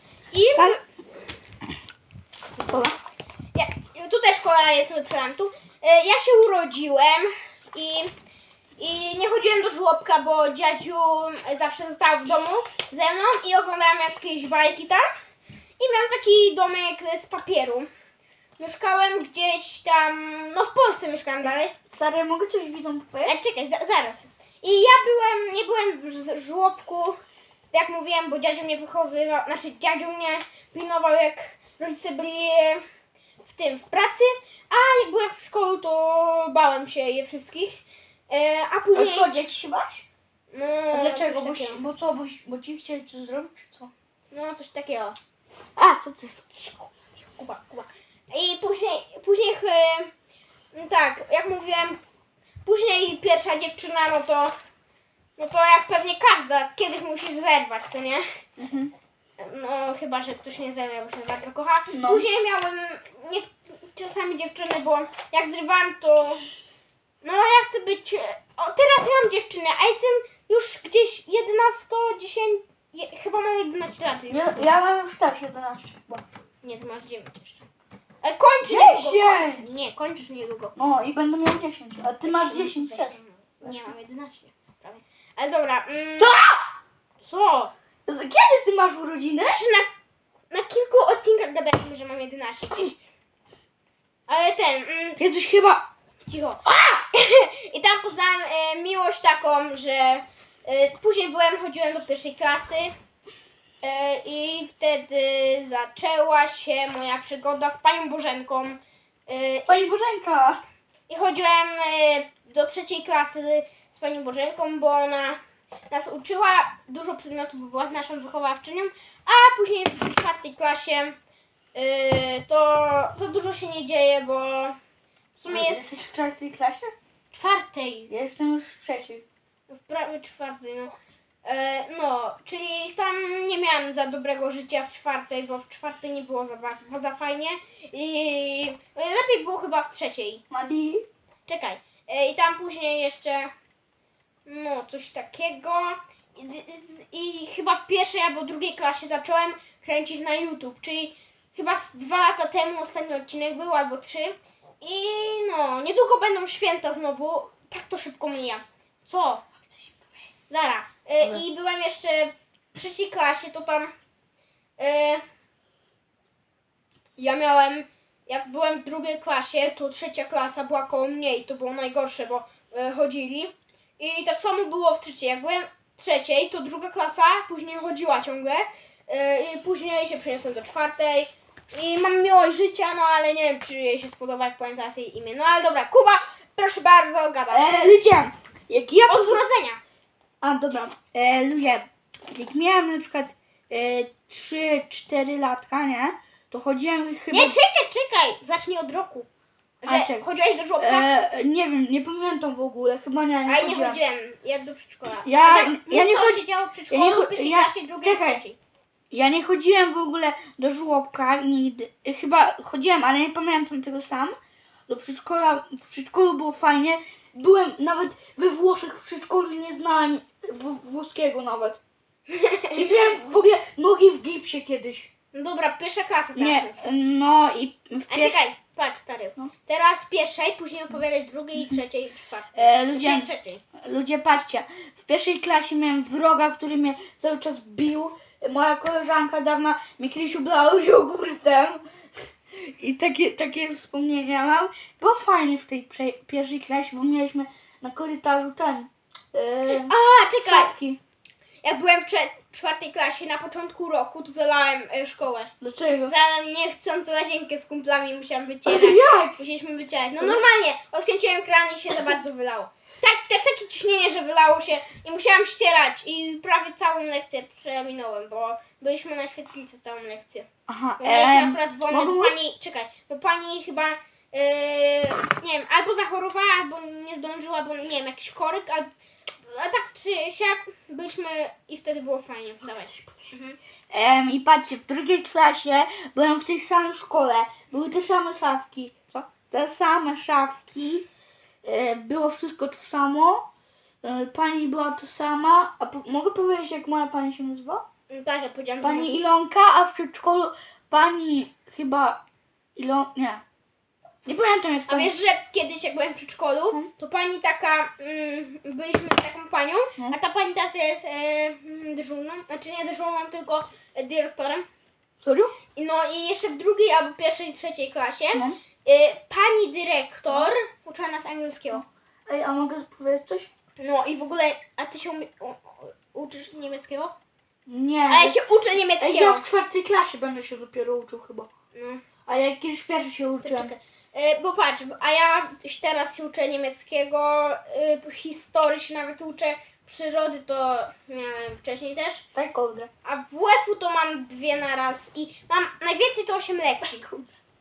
i... Tak? Kola? Ja, tu też kola jest, wyprzedam tu. E, ja się urodziłem i, i nie chodziłem do żłobka, bo dziadziu zawsze został w domu ze mną i oglądałem jakieś bajki tam. I miałem taki domek z papieru. Mieszkałem gdzieś tam, no w Polsce mieszkałem dalej. Stary, mogę coś widzą E, powiedzieć? czekaj, za, zaraz. I ja byłem, nie byłem w żłobku, jak mówiłem, bo dziadziu mnie wychowywał, znaczy dziadziu mnie pilnował, jak rodzice byli e, w tym, w pracy, a jak byłem w szkole, to bałem się je wszystkich. E, a A później... co, dzieci się baś? No, A dlaczego? Coś Bo, bo co, bo, bo ci chcieli coś zrobić, czy co? No, coś takiego. A, co ty? Kuba, Kuba. I później, później, e, no tak, jak mówiłem, później pierwsza dziewczyna, no to, no to jak pewnie każda, kiedyś musisz zerwać, co nie? Mhm. No, chyba, że ktoś nie zerwie, bo się bardzo kocha. No. Później miałem nie, czasami dziewczyny, bo jak zrywam, to no ja chcę być, o teraz mam dziewczynę, a jestem już gdzieś 11, 10, je, chyba mam 11 lat. Ja, ja mam już też 11 chyba. Nie, ty masz 9 jeszcze. E, kończysz niedługo. 10! Nie, kończysz niedługo. No i będę miał 10, a ty masz 10 też. Nie, mam 11 prawie. Ale dobra. Mm, Co? Co? Kiedy ty masz urodziny? Na, na kilku odcinkach gadaliśmy, że mam 11 gdzieś. Ale ten, mm, Jesteś chyba... cicho. I tam poznałem e, miłość taką, że e, później byłem, chodziłem do pierwszej klasy. E, I wtedy zaczęła się moja przygoda z Panią Bożenką. E, Pani Bożenka! I chodziłem e, do trzeciej klasy z Panią Bożenką, bo ona nas uczyła, dużo przedmiotów była naszą wychowawczynią, a później w czwartej klasie to za dużo się nie dzieje, bo w sumie jest Jesteś w czwartej klasie? czwartej, jestem już w trzeciej. w prawie czwartej, no. E, no, czyli tam nie miałem za dobrego życia w czwartej, bo w czwartej nie było za, ba- za fajnie i lepiej było chyba w trzeciej. Madi? Czekaj. E, I tam później jeszcze no coś takiego. I, z- I chyba w pierwszej albo drugiej klasie zacząłem kręcić na YouTube, czyli chyba z dwa lata temu ostatni odcinek był albo trzy. I no, niedługo będą święta znowu. Tak to szybko mija. Co? Zara. E, Dobra. I byłem jeszcze w trzeciej klasie, to tam e, ja miałem, jak byłem w drugiej klasie, to trzecia klasa była koło mnie i to było najgorsze, bo e, chodzili. I tak samo było w trzeciej. Jak byłem w trzeciej, to druga klasa później chodziła ciągle. E, I później się przeniosłem do czwartej. I mam miłość życia, no ale nie wiem, czy jej się spodoba, jak pamiętam jej imię. No ale dobra, Kuba, proszę bardzo, gadaj. E, ludzie, jak ja... Od urodzenia. A, dobra. E, ludzie, jak miałem na przykład e, 3-4 latka, nie? To chodziłem chyba... Nie, czekaj, czekaj, zacznij od roku. A, Że czekaj. chodziłeś do żłobka? E, nie wiem, nie pamiętam w ogóle, chyba nie, nie A ja nie chodziłem. chodziłem, ja do przedszkola. Ja- A tak, ja mów, nie chodzi- się działo w przedszkolu, ja nie cho- pierwszej ja- klasie, drugiej, czekaj. trzeciej. Ja nie chodziłem w ogóle do żłobka nigdy. Chyba chodziłem, ale nie pamiętam tego sam. Do przedszkola, w przedszkolu było fajnie. Byłem nawet we Włoszech w przedszkolu i nie znałem w- włoskiego nawet. I miałem w ogóle nogi w gipsie kiedyś. No dobra, pierwsza klasa teraz. Nie, no i w A pier... czekaj, patrz stary. No. Teraz pierwszej, później opowiadać drugiej, trzeciej i czwartej. e, ludzie, trzeciej. ludzie, patrzcie. W pierwszej klasie miałem wroga, który mnie cały czas bił. Moja koleżanka dawna mi kiedyś ublała jogurtem. I takie, takie wspomnienia mam. Było fajnie w tej pierwszej klasie, bo mieliśmy na korytarzu ten. Yy, A, czekaj. szafki. Jak byłem w cze- czwartej klasie na początku roku, to zalałem e, szkołę. Dlaczego? Zalałem niechcąc łazienkę z kumplami, musiałam wycierać. Jak? Musieliśmy wycierać. No normalnie, odkręciłem kran i się za bardzo wylało. Tak, tak, takie ciśnienie, że wylało się i musiałam ścierać i prawie całą lekcję przeminąłem, bo byliśmy na świetlicy całą lekcję. Aha, mieliśmy em, akurat wolne, bo pani, czekaj, bo pani chyba, yy, nie wiem, albo zachorowała, albo nie zdążyła, bo nie wiem, jakiś koryk, albo, a tak czy siak byliśmy i wtedy było fajnie. Dawaj. Mhm. em, I patrzcie, w drugiej klasie byłem w tej samej szkole. Były te same szafki. Co? Te same szafki. E, było wszystko to samo. e, pani była to sama. A po, mogę powiedzieć, jak moja pani się nazywa? Mm, Tak, ja powiedziałam, Pani. Ilonka, a w przedszkolu pani chyba Ilon... Nie. Nie pamiętam jak A wiesz, że kiedyś jak byłem w przedszkolu, Mhm. to pani taka, mm, byliśmy z taką panią, Mhm. a ta pani teraz jest e, mm, dyżurną, znaczy nie dyżurną, tylko e, dyrektorem. Serio? I No i jeszcze w drugiej albo pierwszej, trzeciej klasie No. e, pani dyrektor uczyła nas angielskiego. Ej, a mogę powiedzieć coś? No i w ogóle, a ty się umie, u, u, uczysz niemieckiego? Nie. A ja się uczę Ej, ja niemieckiego. w czwartej klasie będę się dopiero uczył chyba. No. A ja kiedyś w pierwszej się uczyłem. Czekaj. E, Bo patrz, a ja teraz się uczę niemieckiego, e, historii się nawet uczę, przyrody to miałem wcześniej też, Tak, kołdrę. a w WF-u to mam dwie na raz i mam najwięcej to 8 lekcji.